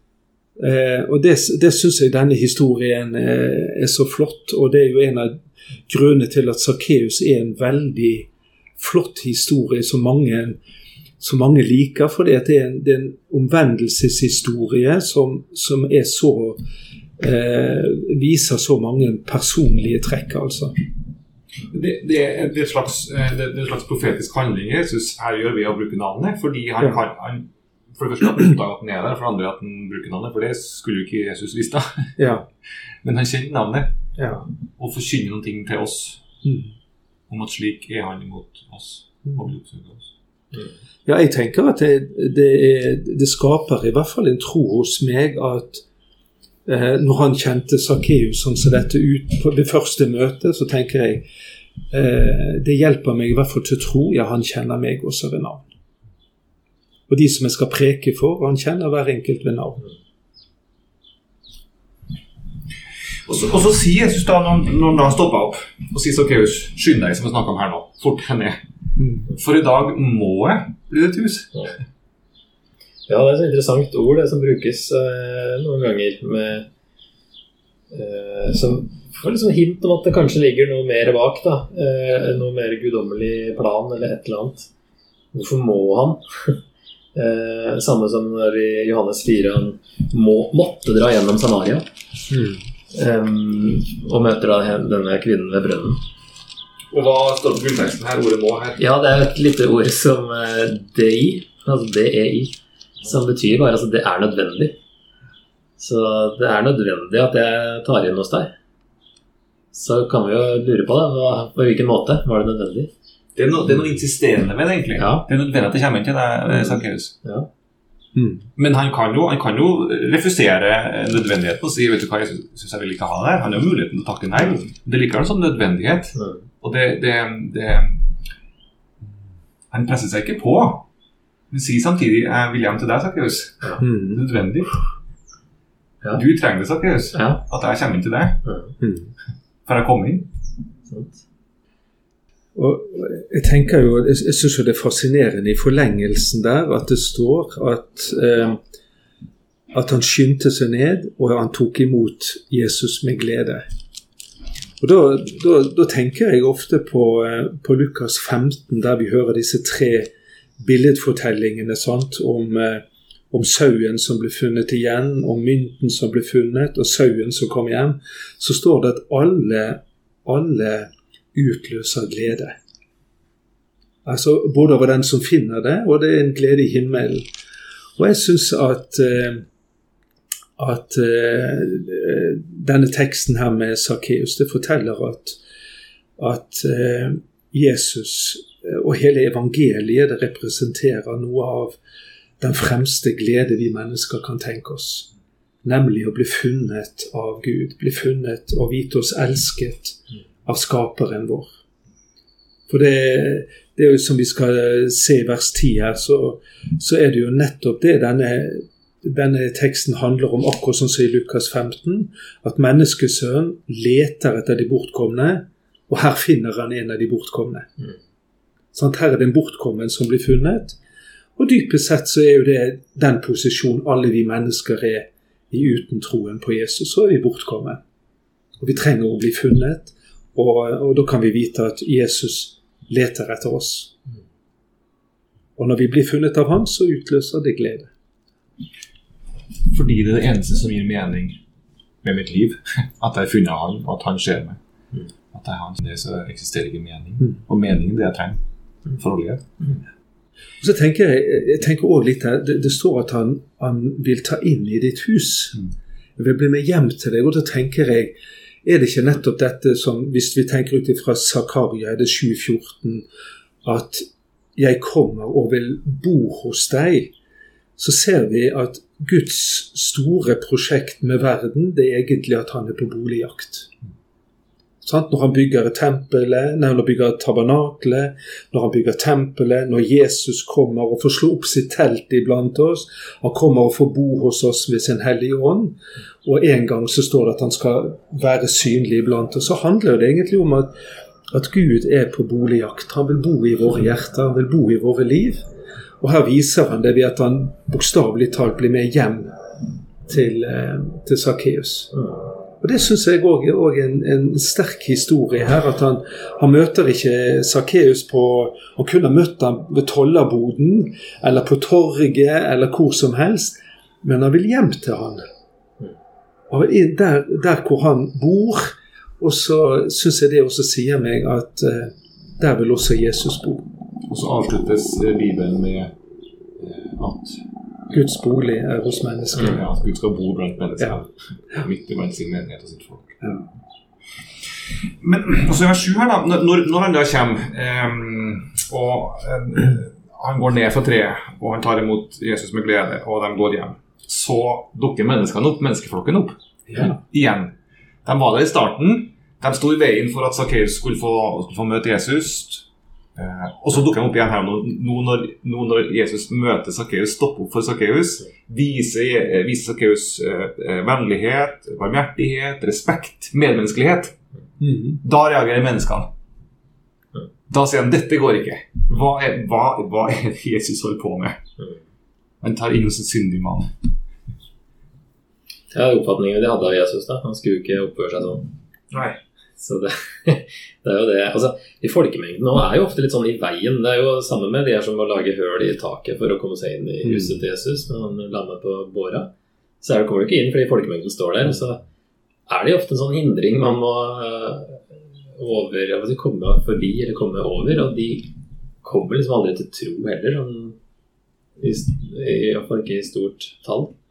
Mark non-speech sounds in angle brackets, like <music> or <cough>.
Eh, og Det, det syns jeg denne historien eh, er så flott, og det er jo en av grunnene til at Sakkeus er en veldig flott historie som mange, som mange liker. For det er, en, det er en omvendelseshistorie som, som så eh, viser så mange personlige trekk, altså. Det, det, det, er slags, eh, det, er en slags profetisk handling Jesus her gjør ved å bruke navnet. fordi han, ja. han, For det første oppdager at han er der, for det andre at han bruker navnet. For det skulle jo ikke Jesus visst. Ja. <laughs> Men han kjenner navnet ja. og forkynner noen ting til oss mm. om at slik er han imot oss og vil oppsøke oss. Ja, jeg tenker at det, det, er, det, skaper i hvert fall en tro hos meg at eh, når han kjente Sakkeus sånn som dette ut på det første møtet, så tenker jeg eh, det hjelper meg i hvert fall til å tro ja, han kjenner meg også ved navn. Og de som jeg skal preke for, han kjenner hver enkelt ved navn. Og så, og så sier Jesus da, når, når han stopper opp og sier Sakkeus, skynd deg, som vi snakker om her nå, fort ned. Mm. For i dag må jeg bli ditt hus. Ja, det er et interessant ord det som brukes eh, noen ganger med eh, Som får liksom hint om at det kanskje ligger noe mer bak. da, eh, Noe mer guddommelig plan eller et eller annet. Hvorfor må han? <laughs> eh, samme som når i Johannes 4 han må, måtte dra gjennom Samaria. Mm. Og møter da denne kvinnen ved brønnen. Og hva står på grunnteksten her? Ordet 'må' her? Ja, det er et lite ord som eh, DI, altså DEI, som betyr bare altså det er nødvendig. Så det er nødvendig at jeg tar inn hos deg. Så kan vi jo lure på det. Hva, på hvilken måte var det nødvendig? Det er, no, det er noe insisterende ved det, egentlig. Ja. Det er nødvendig at det kommer inn til deg, Sakkeus. Ja. Mm. Men han kan, jo, han kan, jo, refusere nødvendigheten og si vet du hva, jeg syns jeg vil ikke ha det her. Han har muligheten til å takke nei. Det liker han som nødvendighet. Mm. Og det, det, det, Han presser seg ikke på, men sier samtidig jeg vil hjem til deg, Sakkeus. Ja. Mm. Nødvendig. Ja. Du trenger det, Sakkeus. Ja. At jeg kommer inn til deg. Mm. For jeg kom inn. Sånt. Og jeg tenker jo, jeg syns det er fascinerende i forlengelsen der at det står at, eh, at han skyndte seg ned, og han tok imot Jesus med glede. Og Da, da, da tenker jeg ofte på, eh, på, Lukas 15, der vi hører disse tre billedfortellingene sant, om, eh, om sauen som ble funnet igjen, om mynten som ble funnet, og sauen som kom hjem. Så står det at alle, alle utløser glede. Altså Både over den som finner det, og det er en glede i himmelen. Og jeg syns at, eh, at uh, denne teksten her med Sakkeus, det forteller at, at Jesus og hele evangeliet det representerer noe av den fremste glede vi mennesker kan tenke oss. Nemlig å bli funnet av Gud, bli funnet og vite oss elsket av skaperen vår. For det, det, er jo som vi skal se i vers 10 her, så, så er det jo nettopp det denne, denne teksten handler om, akkurat som i Lukas 15, at menneskesønnen leter etter de bortkomne, og her finner han en av de bortkomne. Mm. Sånn, her er det en bortkommen som blir funnet. Og dypest sett så er jo det den posisjonen alle vi mennesker er i uten troen på Jesus. Så er vi bortkommet. Og vi trenger å bli funnet. Og, og, da kan vi vite at Jesus leter etter oss. Og når vi blir funnet av ham, så utløser det glede. Fordi det er det eneste som gir mening med mitt liv. <laughs> At jeg har funnet ham, og at han ser meg. At jeg har han. Det så eksisterer ikke mening. Mm. Og meningen det jeg trenger å leve. Så tenker Jeg jeg tenker også litt her, det, det, står at han, han, vil ta inn i ditt hus. Mm. jeg vil bli med hjem til deg. Og da tenker jeg, er det ikke nettopp dette som, hvis vi tenker ut ifra Zakaria, det 714, at jeg kommer og vil bo hos deg, så ser vi at Guds store prosjekt med verden, det er egentlig at han er på boligjakt. Sant? Når han bygger tempelet, nei, når han bygger tabernaklet, når han bygger tempelet, når Jesus kommer og får slå opp sitt telt iblant oss, han kommer og får bo hos oss ved sin hellige ånd, og en gang så står det at han skal være synlig iblant oss, så handler det egentlig om at, at Gud er på boligjakt. Han vil bo i våre hjerter, han vil bo i våre liv. Og her viser han det ved at han bokstavelig talt blir med hjem til, eh, til Sakkeus. Og Det syns jeg òg er en, en, sterk historie her. At han, han møter ikke Sakkeus på Han kunne møtt ham ved tollerboden eller på torget eller hvor som helst, men han vil hjem til han. Der, der hvor han bor. Og så syns jeg det også sier meg at uh, der vil også Jesus bo. Og så avsluttes eh, Bibelen med uh, at Guds bolig er hos mennesker. Ja, at Gud skal bo blant mennesker. Ja. <laughs> Midt iblant sin menighet og sitt folk. Ja. Men også i vers 7 her, da, når, når han da kommer eh, og eh, han går ned fra treet og han tar imot Jesus med glede, og de går hjem, så dukker menneskene opp, menneskeflokken opp ja. igjen. De var der i starten. De sto i veien for at Sakkeus skulle, skulle, få møte Jesus. Eh, og så dukker han opp igjen her nå, nå, når, nå når, Jesus møter Sakkeus, stopper opp for Sakkeus, viser, eh, viser Sakkeus eh, eh, vennlighet, barmhjertighet, respekt, medmenneskelighet. Mm. Da reagerer menneskene. Da sier han dette går ikke. Hva er, hva, hva er det Jesus holder på med? Han tar inn hos en syndig mann. Det er oppfatningen de hadde av Jesus. da. Han skulle ikke oppføre seg sånn. Nei. Så det, <laughs> det, er jo det. Altså, de Folkemengden nå er jo ofte litt sånn i veien. Det er jo samme med de her som må lage høl i taket for å komme seg inn i mm. huset til Jesus når han lander på båra. Så er kommer du ikke inn fordi folkemengden står der. Så er det ofte en sånn hindring man må uh, over, vet, komme forbi eller komme over. Og de kommer liksom aldri til tro heller, sånn, iallfall ikke i stort tall.